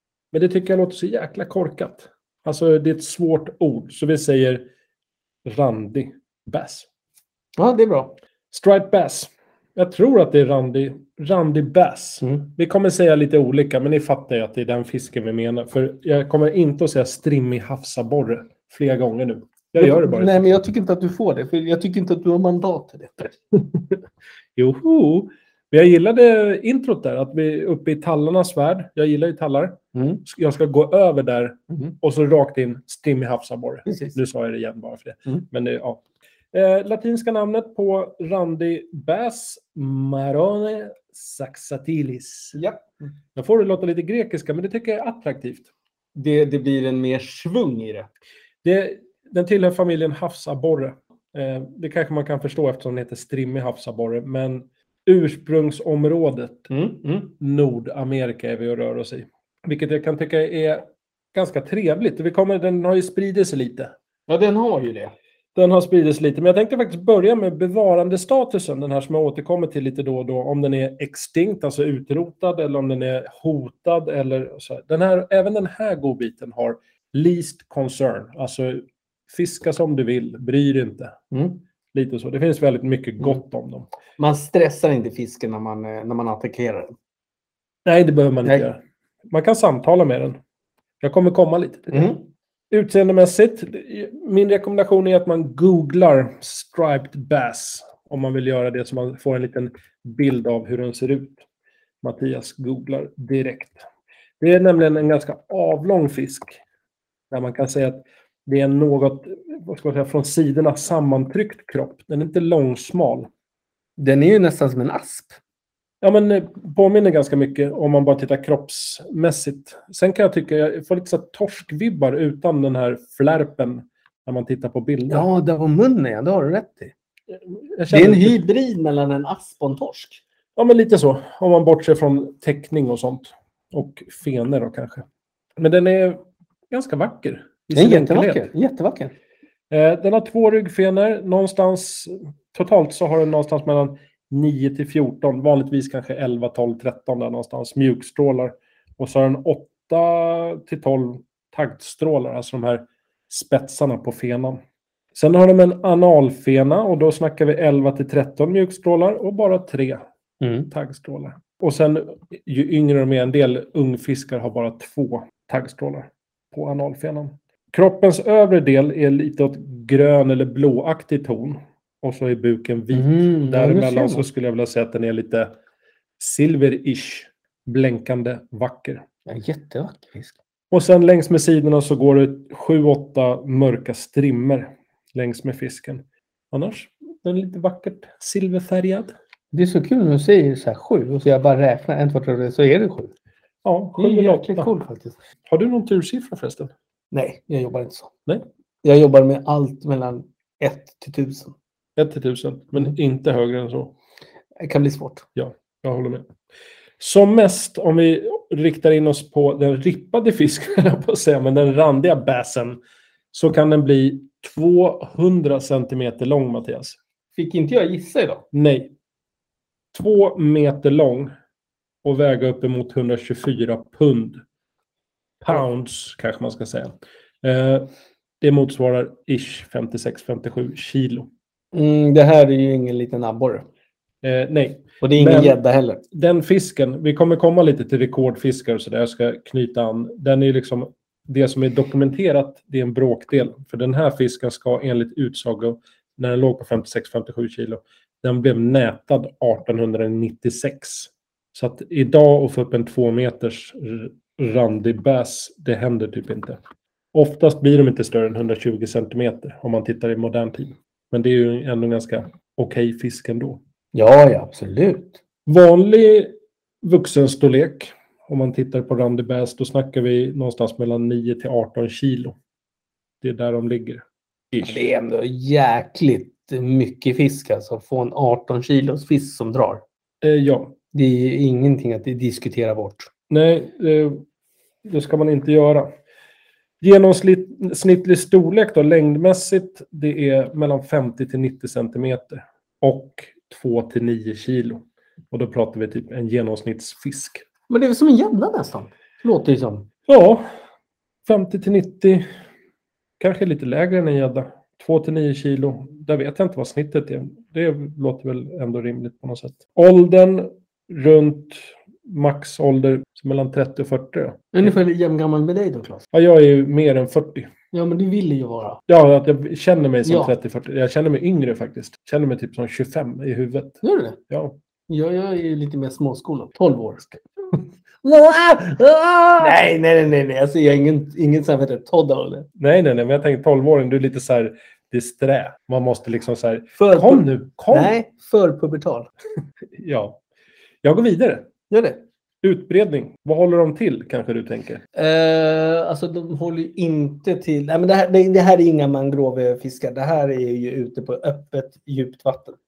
Men det tycker jag låter så jäkla korkat. Alltså det är ett svårt ord. Så vi säger randig bass. Ja, det är bra. Striped bass. Jag tror att det är randig, randig bass. Mm. Vi kommer säga lite olika, men ni fattar ju att det är den fisken vi menar. För jag kommer inte att säga strimmig havsabborre flera gånger nu. Jag Mm. gör det bara. Nej, men jag tycker inte att du får det. För jag tycker inte att du har mandat till det. Joho! Men jag gillade introt där, att vi är uppe i tallarnas värld. Jag gillar ju tallar. Mm. Jag ska gå över där Mm. och så rakt in stim i havsabborre. Precis. Nu sa jag det igen bara för det. Mm. Men det, ja. eh, latinska namnet på Randy Bass, Marone Saxatilis. Ja. Jag får det låta lite grekiska, men det tycker jag är attraktivt. Det, det blir en mer svung i det. Det, den tillhör familjen havsabborre. Eh, det kanske man kan förstå eftersom den heter strimmig havsabborre, men ursprungsområdet Mm. Mm. Nordamerika är vi och rör oss i. Vilket jag kan tycka är ganska trevligt. Vi kommer, den har ju spridit sig lite. Ja, den har ju det. Den har spridits lite, men jag tänkte faktiskt börja med bevarandestatusen, den här som jag återkommer till lite då och då, om den är extinkt, alltså utrotad, eller om den är hotad, eller så. här. Den här, även den här godbiten har least concern, alltså fiska som du vill, bry dig inte. Mm. Lite så. Det finns väldigt mycket gott om dem. Man stressar inte fisken när man, eh, när man attackerar den. Nej, det behöver man inte Nej. göra. Man kan samtala med den. Jag kommer komma lite till det. Utseendemässigt, min rekommendation är att man googlar striped bass om man vill göra det så man får en liten bild av hur den ser ut. Mattias googlar direkt. Det är nämligen en ganska avlång fisk. Där man kan säga att det är en något, vad ska man säga, från sidorna sammantryckt kropp. Den är inte långsmal. Den är ju nästan som en asp. Ja, men eh, påminner ganska mycket om man bara tittar kroppsmässigt. Sen kan jag tycka, jag får lite så här torskvibbar utan den här flärpen när man tittar på bilder. Ja, där var munnen igen. Det har du rätt i. jag Det är en lite- hybrid mellan en asp och en torsk. Ja, men lite så. Om man bortser från teckning och sånt. Och fenor då kanske. Men den är ganska vacker. i Den är sin enkelhet. jättevacker. jättevacker. Eh, Den har två ryggfenor. Någonstans, totalt så har den någonstans mellan 9 till 14. Vanligtvis kanske 11, 12, 13 där någonstans. Mjukstrålar. Och så har den 8 till 12 taktstrålar. Alltså de här spetsarna på fenan. Sen har de en analfena och då snackar vi 11 till 13 mjukstrålar och bara 3 Mm. taggstrålar. Och sen, ju yngre de är, en del ungfiskar har bara två taggstrålar på analfenan. Kroppens övre del är lite åt grön eller blåaktig ton. Och så är buken vit. Mm, ja, nu ser Däremellan man. så skulle jag vilja säga att den är lite silverish. Blänkande vacker. Ja, jättevacker fisk. Och sen längs med sidorna så går det sju, åtta mörka strimmor längs med fisken. Annars, den är lite vackert silverfärgad. Det är så kul när du säger så här sju och så jag bara räknar en, två, tre, fyra, så är det sju. Ja, Det sju är eller jäkligt åtta. coolt faktiskt. Har du någon tursiffra förresten? Nej, jag jobbar inte så. Nej. Jag jobbar med allt mellan 1 till 1000. 1 till 1000, men inte högre än så. Det kan bli svårt. Jag håller med. Som mest, om vi riktar in oss på den rippade fisken, höll jag på att säga, men den randiga bassen, så kan den bli 200 centimeter lång, Mattias. Fick inte jag gissa idag? Nej. Två meter lång och väga uppemot 124 pund. Pounds kanske man ska säga. Eh, det motsvarar ish 56-57 kilo. Mm, det här är ju ingen liten abborre. Eh, nej, Och det är ingen Men- gädda heller. den fisken, vi kommer komma lite till rekordfiskar och sådär, jag ska knyta an. Den är ju liksom, det som är dokumenterat, det är en bråkdel. För den här fisken ska enligt utsago, när den låg på 56-57 kilo, den blev nätad 1896. Så att idag att få upp en två meters r- randig bass, det händer typ inte. Oftast blir de inte större än 120 centimeter om man tittar i modern tid. Men det är ju ändå en ganska okej fisk ändå. Ja, ja, absolut. Vanlig vuxenstorlek, om man tittar på Randy Bass, då snackar vi någonstans mellan 9 till 18 kilo. Det är där de ligger. Ish. Det är ändå jäkligt mycket fisk alltså. Få en 18 kilos fisk som drar. Eh, ja. Det är ju ingenting att diskutera bort. Nej, eh, det ska man inte göra. Genomsnittlig storlek då, längdmässigt, det är mellan 50 till 90 centimeter och 2 till 9 kilo. Och då pratar vi typ en genomsnittsfisk. Men det är väl som en gädda nästan. Låter det som. Ja, 50 till 90, kanske lite lägre än en gädda. 2 till 9 kilo, där vet jag inte vad snittet är. Det låter väl ändå rimligt på något sätt. Åldern runt maxålder mellan 30 och 40. då. Ungefär jämngammal med dig då Claes. Ja, jag är ju mer än 40. Ja, men du vill ju vara. Ja, att jag känner mig som Ja. 30-40. Jag känner mig yngre faktiskt. Jag känner mig typ som 25 i huvudet. Gör du det? Ja. Jag, jag är ju lite mer småskola. 12 år. ah! nej, nej, nej, nej, nej. Alltså, jag är ingen, ingen sån här vad heter det, toddler. Nej, nej, nej, men jag tänker 12-åring, du är lite så här disträ. Man måste liksom så här, För, kom nu, kom! Nej, förpubertal. Ja. Jag går vidare. Gör det. Utbredning, vad håller de till kanske du tänker? Eh, alltså de håller ju inte till... Nej, men det, här, det, det här är inga mangrovefiskar. Det här är ju ute på öppet, djupt vatten.